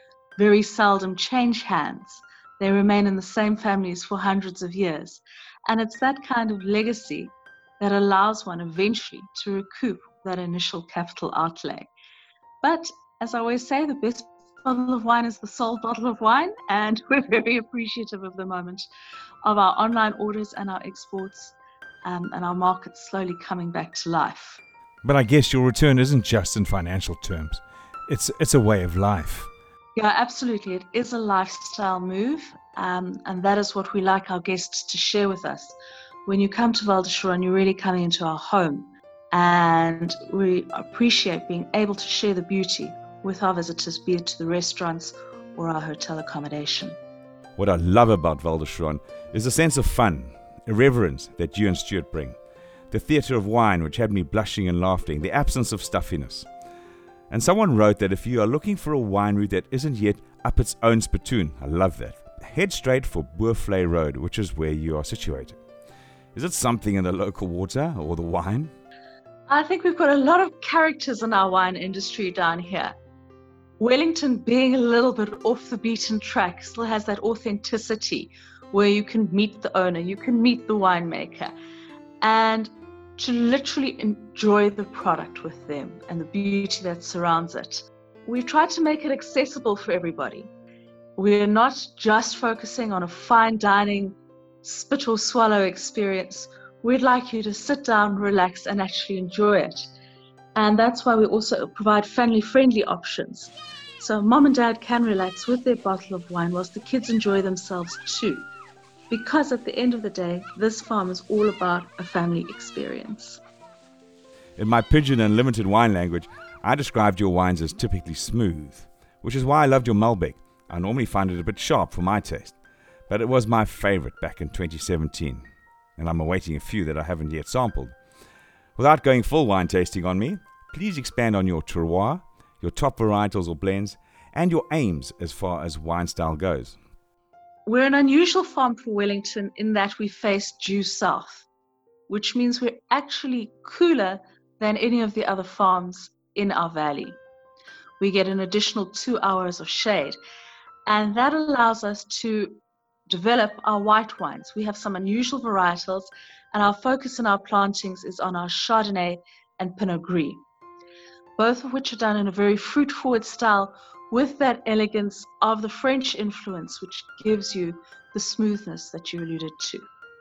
very seldom change hands. They remain in the same families for hundreds of years. And it's that kind of legacy that allows one eventually to recoup that initial capital outlay. But as I always say, the best bottle of wine is the sold bottle of wine, and we're very appreciative of the moment of our online orders and our exports um, and our markets slowly coming back to life. But I guess your return isn't just in financial terms, it's, it's a way of life. Yeah, absolutely. It is a lifestyle move, um, and that is what we like our guests to share with us. When you come to Val du Charron, you're really coming into our home, and we appreciate being able to share the beauty with our visitors, be it to the restaurants or our hotel accommodation. What I love about Val is the sense of fun irreverence that you and Stuart bring, the theatre of wine which had me blushing and laughing, the absence of stuffiness. And someone wrote that if you are looking for a winery that isn't yet up its own spittoon, I love that, head straight for Boervlei Road, which is where you are situated. Is it something in the local water or the wine? I think we've got a lot of characters in our wine industry down here. Wellington, being a little bit off the beaten track, still has that authenticity where you can meet the owner, you can meet the winemaker, and to literally enjoy the product with them and the beauty that surrounds it. We've tried to make it accessible for everybody. We're not just focusing on a fine dining, spit or swallow experience. We'd like you to sit down, relax, and actually enjoy it. And that's why we also provide family friendly options. So mom and dad can relax with their bottle of wine whilst the kids enjoy themselves too because at the end of the day, this farm is all about a family experience. In my pidgin and limited wine language, I described your wines as typically smooth, which is why I loved your Malbec. I normally find it a bit sharp for my taste, but it was my favorite back in 2017, and I'm awaiting a few that I haven't yet sampled. Without going full wine tasting on me, please expand on your terroir, your top varietals or blends, and your aims as far as wine style goes. We're an unusual farm for Wellington in that we face due south, which means we're actually cooler than any of the other farms in our valley. We get an additional two hours of shade, and that allows us to develop our white wines. We have some unusual varietals, and our focus in our plantings is on our Chardonnay and Pinot Gris, both of which are done in a very fruit forward style with that elegance of the French influence, which gives you the smoothness that you alluded to.